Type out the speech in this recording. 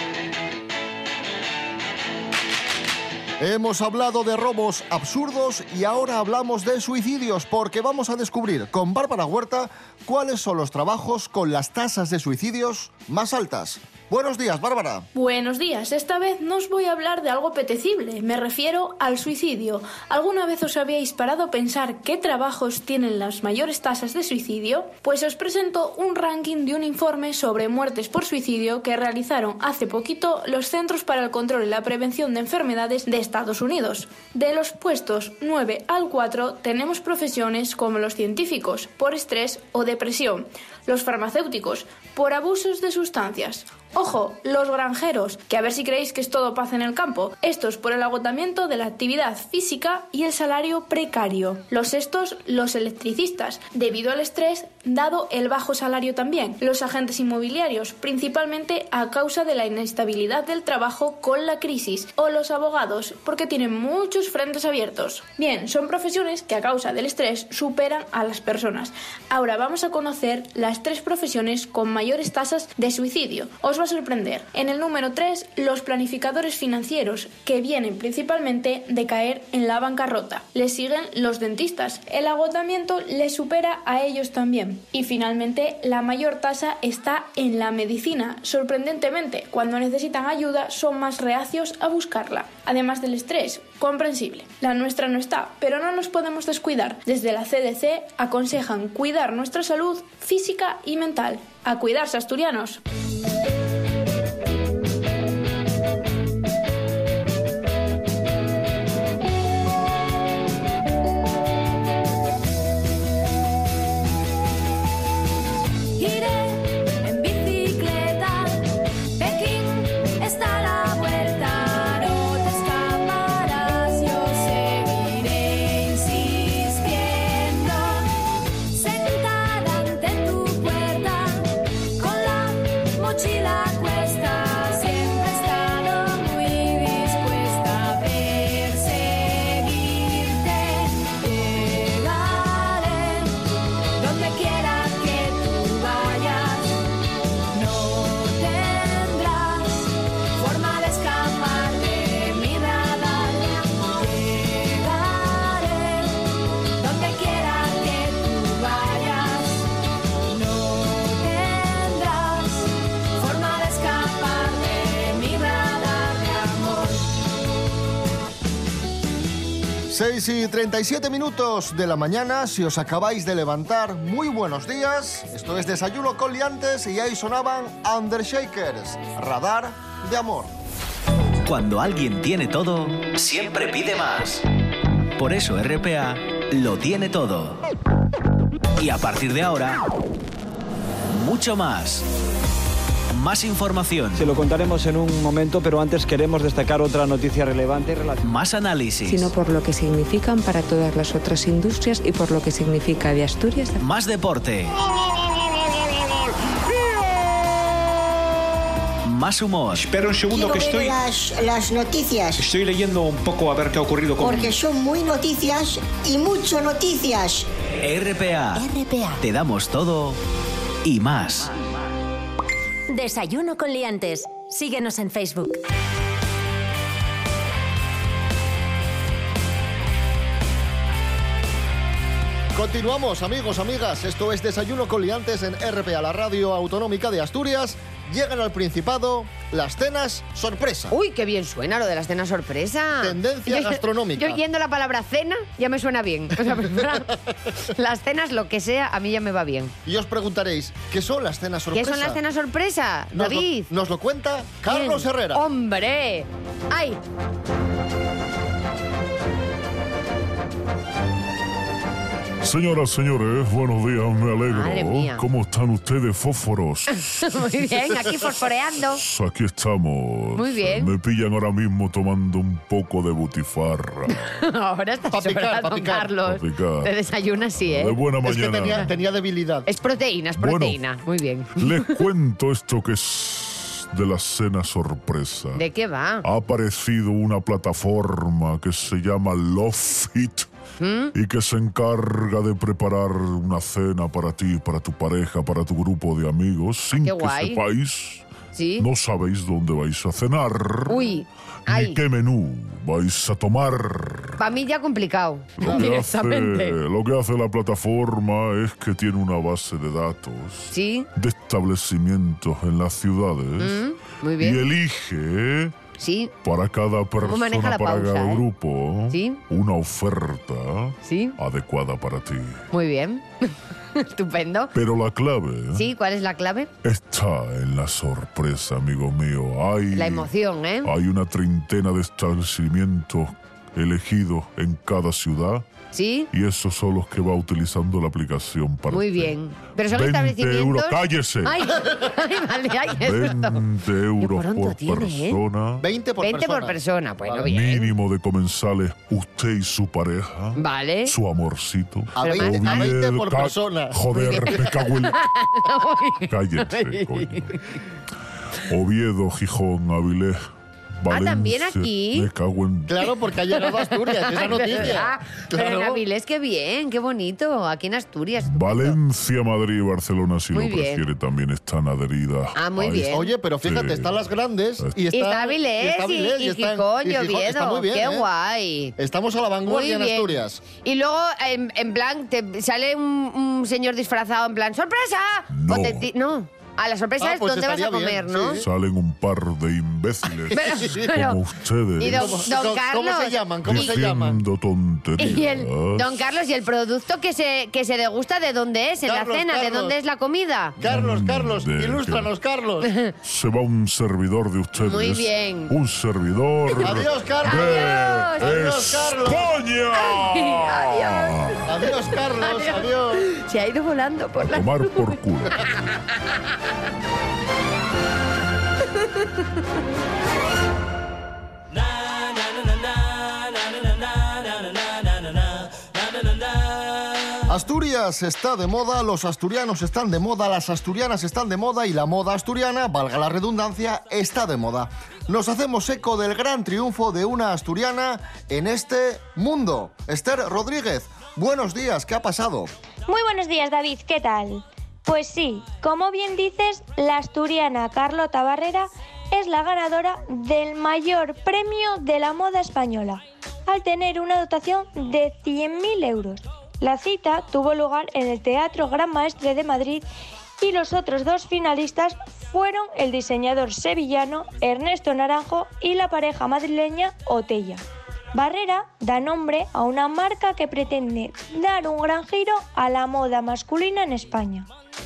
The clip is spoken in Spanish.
Hemos hablado de robos absurdos y ahora hablamos de suicidios porque vamos a descubrir con Bárbara Huerta cuáles son los trabajos con las tasas de suicidios más altas. Buenos días, Bárbara. Buenos días, esta vez no os voy a hablar de algo apetecible, me refiero al suicidio. ¿Alguna vez os habíais parado a pensar qué trabajos tienen las mayores tasas de suicidio? Pues os presento un ranking de un informe sobre muertes por suicidio que realizaron hace poquito los Centros para el Control y la Prevención de Enfermedades de Estados Unidos. De los puestos 9 al 4 tenemos profesiones como los científicos, por estrés o depresión, los farmacéuticos, por abusos de sustancias, Ojo, los granjeros, que a ver si creéis que es todo paz en el campo. Estos por el agotamiento de la actividad física y el salario precario. Los estos, los electricistas, debido al estrés, dado el bajo salario también. Los agentes inmobiliarios, principalmente a causa de la inestabilidad del trabajo con la crisis. O los abogados, porque tienen muchos frentes abiertos. Bien, son profesiones que a causa del estrés superan a las personas. Ahora vamos a conocer las tres profesiones con mayores tasas de suicidio. Os va a sorprender. En el número 3, los planificadores financieros, que vienen principalmente de caer en la bancarrota. Les siguen los dentistas. El agotamiento les supera a ellos también. Y finalmente, la mayor tasa está en la medicina. Sorprendentemente, cuando necesitan ayuda son más reacios a buscarla. Además del estrés, comprensible. La nuestra no está, pero no nos podemos descuidar. Desde la CDC aconsejan cuidar nuestra salud física y mental. A cuidarse, asturianos. Iré en bicicleta, Pekín está a la vuelta, no te escaparás, yo seguiré insistiendo, sentada ante tu puerta, con la mochila a cuestas, siempre he estado muy dispuesta a perseguirte, llegaré donde quiera que tú vayas, no tendrás forma de escapar de mi radar. Llegaré donde quiera que tú vayas, no tendrás forma de escapar de mi radar de amor. 6 y 37 minutos de la mañana, si os acabáis de levantar, muy buenos días. Esto es Desayuno con Liantes y ahí sonaban Undershakers, Radar de Amor. Cuando alguien tiene todo, Siempre pide más. por eso RPA lo tiene todo. Y a partir de ahora, mucho más. Más información, Se lo contaremos en un momento, pero antes queremos destacar otra noticia relevante relacionada. más análisis, sino por lo que significan para todas las otras industrias y por lo que significa de Asturias. más deporte. Más humor, Espera un segundo Quiero que ver estoy, las, las noticias, estoy leyendo un poco a ver qué ha ocurrido con... porque son muy noticias y mucho noticias. RPA. RPA. Te damos todo y más. Desayuno con liantes. Síguenos en Facebook. Continuamos, amigos, amigas. Esto es Desayuno con Liantes en RPA, la radio autonómica de Asturias. Llegan al Principado las cenas sorpresa. Uy, qué bien suena lo de la cena sorpresa. Tendencia Yo- gastronómica. Yo oyendo la palabra cena ya me suena bien. O sea, perdona, las cenas, lo que sea, a mí ya me va bien. Y os preguntaréis, ¿qué son las cenas ¿Qué sorpresa? son las cenas sorpresa, Nos lo- David? Nos lo, cuenta Carlos Bien. Herrera. ¡Hombre! ¡Ay! Señoras, señores, buenos días, me alegro. Madre mía. ¿Cómo están ustedes, fósforos? Muy bien, aquí fosforeando. Aquí estamos. Muy bien. Me pillan ahora mismo tomando un poco de butifarra. Ahora estás Pa' picar, sobrado, pa' don picar. Carlos. Pa' picar. Te desayunas sí, De ¿eh? buena es que mañana. tenía, tenía debilidad. Es proteína, es Bueno. proteína. Muy bien. Les cuento esto que es de la cena sorpresa. ¿De qué va? ha aparecido una plataforma que se llama LoveFit ¿Mm? y que se encarga de preparar una cena para ti, para tu pareja, para tu grupo de amigos, sin Ah, qué que guay. sepáis Sí. No sabéis dónde vais a cenar. Uy, Ni qué menú vais a tomar. para mí ya complicado. Lo que, hace, lo que hace la plataforma es que tiene una base de datos Sí. de establecimientos en las ciudades Mm, muy y bien. elige Sí. para cada maneja persona, la para pausa, cada eh? grupo, Sí. una oferta Sí. adecuada para ti. Muy bien. Estupendo. Pero la clave Sí, ¿cuál es la clave? está en la sorpresa, amigo mío. Hay, La emoción, ¿eh? hay una treintena de establecimientos elegidos en cada ciudad Sí. y esos son los que va utilizando la aplicación para Muy bien. Pero son 20 establecimientos. euros. ¡Cállese! Ay, ay, vale, ay, esto. 20 euros pronto por tiene, ¿eh? persona. 20 por 20 persona. por persona, bueno, bien. Mínimo de comensales, usted y su pareja. Vale. Su amorcito. A 20, a 20 por ca- persona. Joder, me cago en... Cállate, coño. Oviedo, Gijón, Avilés, Valencia. Ah, también aquí. Me cago en... Claro, porque ha llegado a Asturias, esa Ay, ¿verdad? noticia. Ah, Pero en Claro. Avilés, qué bien, qué bonito. Aquí en Asturias. Valencia, Madrid y Barcelona, si Muy lo bien. prefiere, también están adheridas. Ah, muy a bien. Oye, pero fíjate, este- están las grandes y está, y está Avilés, y está y, Avilés, y está- Gijón, y y Gijón. Está muy Oviedo. bien, Qué ¿eh? guay. Estamos a la Muy vanguardia en bien. Asturias. Y luego, en, en plan, te sale un, un señor disfrazado en plan, ¡sorpresa! No. O te ti- no. A la sorpresa Ah, es pues dónde vas a estaría bien, comer, ¿no? sí. Salen un par de imbéciles. Pero- pero- como ustedes. y don, ¿Cómo- don cómo- Carlos. cómo se llaman? ¿Cómo se llaman? Diciendo tonterías. Y el, don Carlos, ¿y el producto que se, que se degusta de dónde es? ¿En Carlos, la cena? ¿De Carlos. dónde es la comida? Carlos, Carlos, de- ilústranos, Carlos. Se va un servidor de ustedes. Muy bien. Un servidor. Adiós, Carlos. de Adiós, Carlos. España. Adiós. Adiós, Carlos, Adiós. adiós. Se ha ido volando por la... Tomar por culo. Asturias está de moda, los asturianos están de moda, las asturianas están de moda y la moda asturiana, valga la redundancia, está de moda. Nos hacemos eco del gran triunfo de una asturiana en este mundo. Esther Rodríguez, buenos días, ¿qué ha pasado? Muy buenos días, David. ¿Qué tal? Pues sí, como bien dices, la asturiana Carlota Barrera es la ganadora del mayor premio de la moda española, al tener una dotación de 100.000 euros. La cita tuvo lugar en el Teatro Gran Maestre de Madrid y los otros dos finalistas fueron el diseñador sevillano Ernesto Naranjo y la pareja madrileña Otella. Barrera da nombre a una marca que pretende dar un gran giro a la moda masculina en España.